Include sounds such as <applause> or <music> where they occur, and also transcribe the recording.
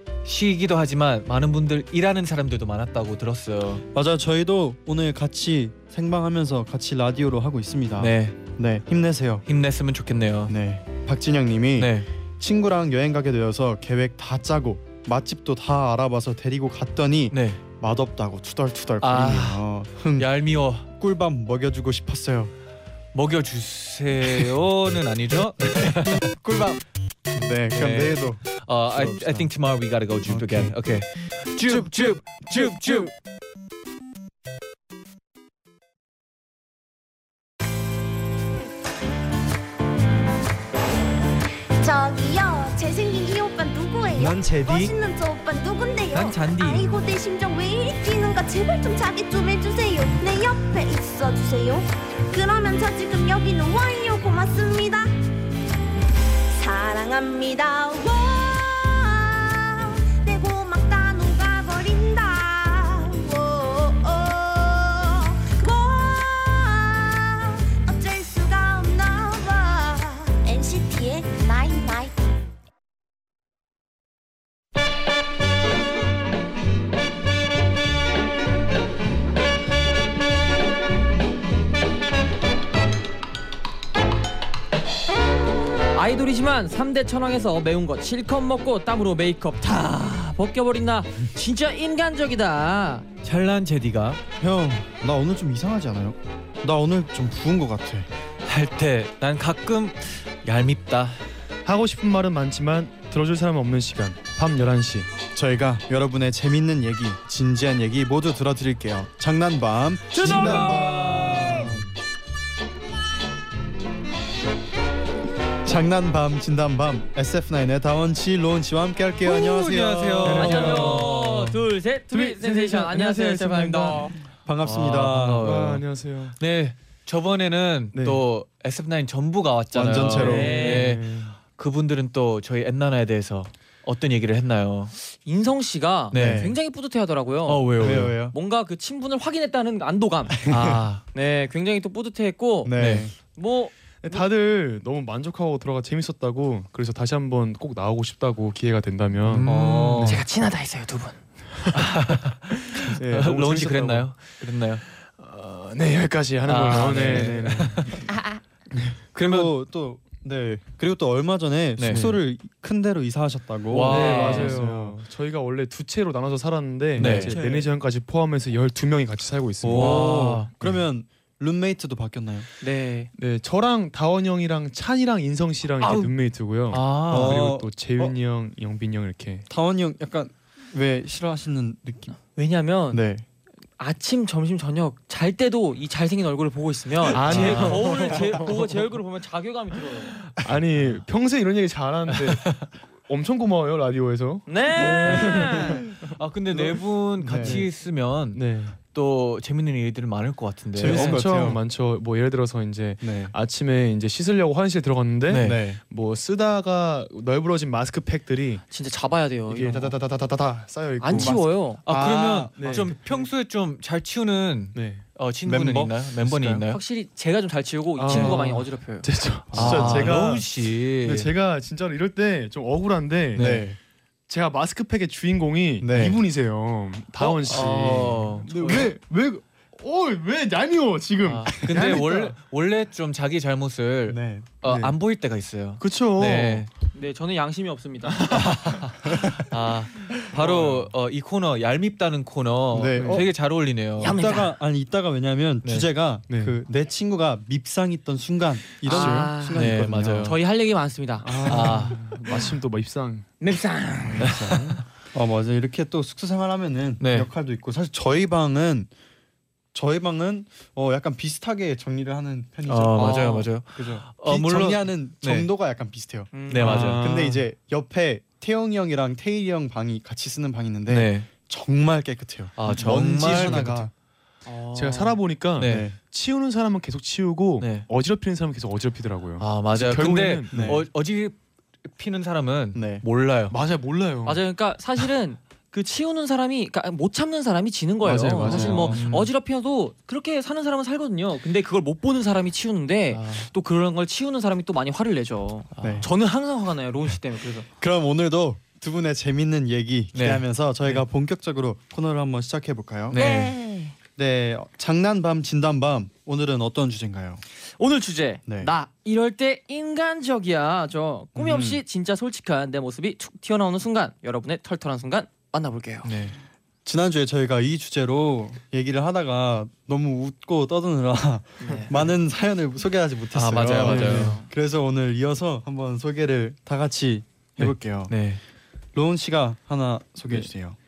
쉬기도 하지만 많은 분들 일하는 사람들도 많았다고 들었어요. 맞아 저희도 오늘 같이 생방하면서 같이 라디오로 하고 있습니다. 네. 네 힘내세요. 힘냈으면 좋겠네요. 네 박진영님이 네. 친구랑 여행 가게 되어서 계획 다 짜고 맛집도 다 알아봐서 데리고 갔더니 네. 맛없다고 투덜투덜 아. 거리네요. 흥 얄미워. 꿀밥 먹여주고 싶었어요. 먹여 주세요는 아니죠? 꿀밤. 네, 그럼 네. 내일도 어, I, I think tomorrow we gotta go jupe again. Okay. Jupe, jupe, jupe, jupe. 저기요 잘생긴 이 오빠 누구예요? 난 제디. 멋있는 저 오빠 누군데요? 난 잔디. 아이고 내 심장 왜 이리 뛰는가 제발 좀 자기 좀 해주세요 내 옆에 있어주세요 그러면 저 지금 여기는 와요 고맙습니다 사랑합니다 와, 내 고맙다 녹아버린다 와, 와, 어쩔 수가 없나 봐 NCT의 나인 나인 아이돌이지만 3대 천왕에서 매운 거 실컷 먹고 땀으로 메이크업 다 벗겨버린다 진짜 인간적이다 찰난 제디가 형, 나 오늘 좀 이상하지 않아요? 나 오늘 좀 부은 것 같아. 할 때 난 가끔 얄밉다. 하고 싶은 말은 많지만 들어줄 사람 없는 시간 밤 11시 저희가 여러분의 재밌는 얘기, 진지한 얘기 모두 들어드릴게요. 장난밤, 진단밤. 장난밤, 진단밤, SF9의 다원치, 로운치와 함께할게요. 안녕하세요. 안녕하세요. 둘셋 둘이 투비 센세이션 안녕하세요 세파입니다 반갑습니다. 아, 반가워요. 와, 안녕하세요 네. 저번에는 네. 또 SF9 전부가 네. 왔잖아요. 완전체로. 네. 네. 그분들은 또 저희 엔나나에 대해서 어떤 얘기를 했나요? 인성 씨가 네. 굉장히 뿌듯해하더라고요. 어 왜요? 왜요 왜요? 왜요? 뭔가 그 친분을 확인했다는 <laughs> 안도감. 아 네, 굉장히 또 뿌듯해했고 네. 어, 네. 뭐 다들 너무 만족하고 들어가 재밌었다고 그래서 다시 한번 꼭 나오고 싶다고 기회가 된다면 어, 음, 제가 친하다 했어요 두 분. <laughs> 네, 너무 런지 아, 재밌었다고. 그랬나요? 그랬나요? 어, 네 여기까지 하는 아, 걸로. 네. 네, 네, 네. 그리고 또 네. 그리고 또 얼마 전에 네. 숙소를 큰 데로 이사하셨다고. 와. 네, 아, 맞아요. 저희가 원래 두 채로 나눠서 살았는데 네. 이제 매니저 형까지 포함해서 12명이 같이 살고 있습니다. 와. 그러면 룸메이트도 바뀌었나요? 네. 네, 저랑 다원 형이랑 찬이랑 인성 씨랑 이렇게 아우. 룸메이트고요. 아 어. 그리고 또 재윤이 형, 영빈 형 이렇게. 다원이 형 약간 왜 싫어하시는 느낌? 왜냐면 네. 아침, 점심, 저녁 잘 때도 이 잘생긴 얼굴을 보고 있으면 아니. 제 거울을 제, 보고 제 얼굴을 보면 자괴감이 들어요. 아니 평소에 이런 얘기 잘 안 하는데 엄청 고마워요 라디오에서. 네. 아 근데 네 분 같이 네. 있으면 네. 또 재밌는 일들이 많을 네, 것 같은데. 어? 재밌을 것 같아요. 엄청 많죠. 뭐 예를 들어서 이제 네. 아침에 이제 씻으려고 화장실 들어갔는데 네. 뭐 쓰다가 널브러진 마스크팩들이 진짜 잡아야 어, 돼요. 이게 이런 거. 다다다다다다다 쌓여 있고. 안 치워요. 아 그러면 아, 네. 좀 평소에 좀 잘 치우는 네. 어, 친구는 멤버? 있나요? 멤버는 있을까요? 있나요? 확실히 제가 좀 잘 치우고 이 아. 친구가 많이 어지럽혀요. 제- 저- 아, 진짜 제가 러운 씨. 근데 제가 진짜로 이럴 때 좀 억울한데 예. 네. 제가 마스크팩의 주인공이 네. 이분이세요. 다원 씨. 어. 왜왜 어, 왜 얄미워 지금? 아, 근데 야미다. 원래 원래 좀 자기 잘못을 네. 어, 네. 안 보일 때가 있어요. 그쵸. 네. 네, 저는 양심이 없습니다. <laughs> 아 바로 어, 이 코너 얄밉다는 코너 네. 되게 잘 어울리네요. 야- 깜짝이야. 이따가 아니 이따가 왜냐면 네. 주제가 네. 그 내 친구가 밉상했던 순간 이런 그렇죠. 아, 순간이 네, 있거든요. 맞아요. 저희 할 얘기 많습니다. 아, 마침 또막 입상. 맵상. 어 맞아 이렇게 또 숙소 생활하면은 네. 역할도 있고 사실 저희 방은 저희 방은 어 약간 비슷하게 정리를 하는 편이죠. 어, 어. 맞아요, 맞아요. 그죠. 어, 비- 물론- 정리하는 네. 정도가 약간 비슷해요. 음. 네, 맞아요. 아. 근데 이제 옆에 태영이 형이랑 태일이 형 방이 같이 쓰는 방이 있는데 네. 정말 깨끗해요. 아 먼지 정말 하나가 어. 제가 살아보니까 어. 네. 치우는 사람은 계속 치우고 네. 어지럽히는 사람은 계속 어지럽히더라고요. 아 맞아요. 근데 결국에는 네. 어, 어지피는 사람은 네. 몰라요. 맞아요 몰라요. 맞아요. 그러니까 <laughs> 사실은 그 치우는 사람이 그러니까 못 참는 사람이 지는 거예요. 맞아요, 맞아요. 사실 뭐 음. 어지럽혀도 그렇게 사는 사람은 살거든요. 근데 그걸 못 보는 사람이 네. 치우는데 아. 또 그런 걸 치우는 사람이 또 많이 화를 내죠. 아. 네. 저는 항상 화가 나요. 로운 씨 때문에. 그래서 그럼 오늘도 두 분의 재밌는 네. 얘기 기대하면서 저희가 본격적으로 코너를 한번 시작해 볼까요? 네. 네. 어, 장난밤 진단밤 오늘은 어떤 주제인가요? 오늘 주제 네. 나 이럴 때 인간적이야. 저 음. 꾸미 없이 진짜 솔직한 내 모습이 툭 튀어나오는 순간 여러분의 털털한 순간 만나볼게요. 네. 지난주에 저희가 이 주제로 얘기를 하다가 너무 웃고 떠드느라 네. <laughs> 많은 사연을 소개하지 못했어요. 네. 아 맞아요, 맞아요. 그래서 오늘 이어서 한번 소개를 다 같이 해볼게요. 네. 로운 씨가 하나 소개해 주세요.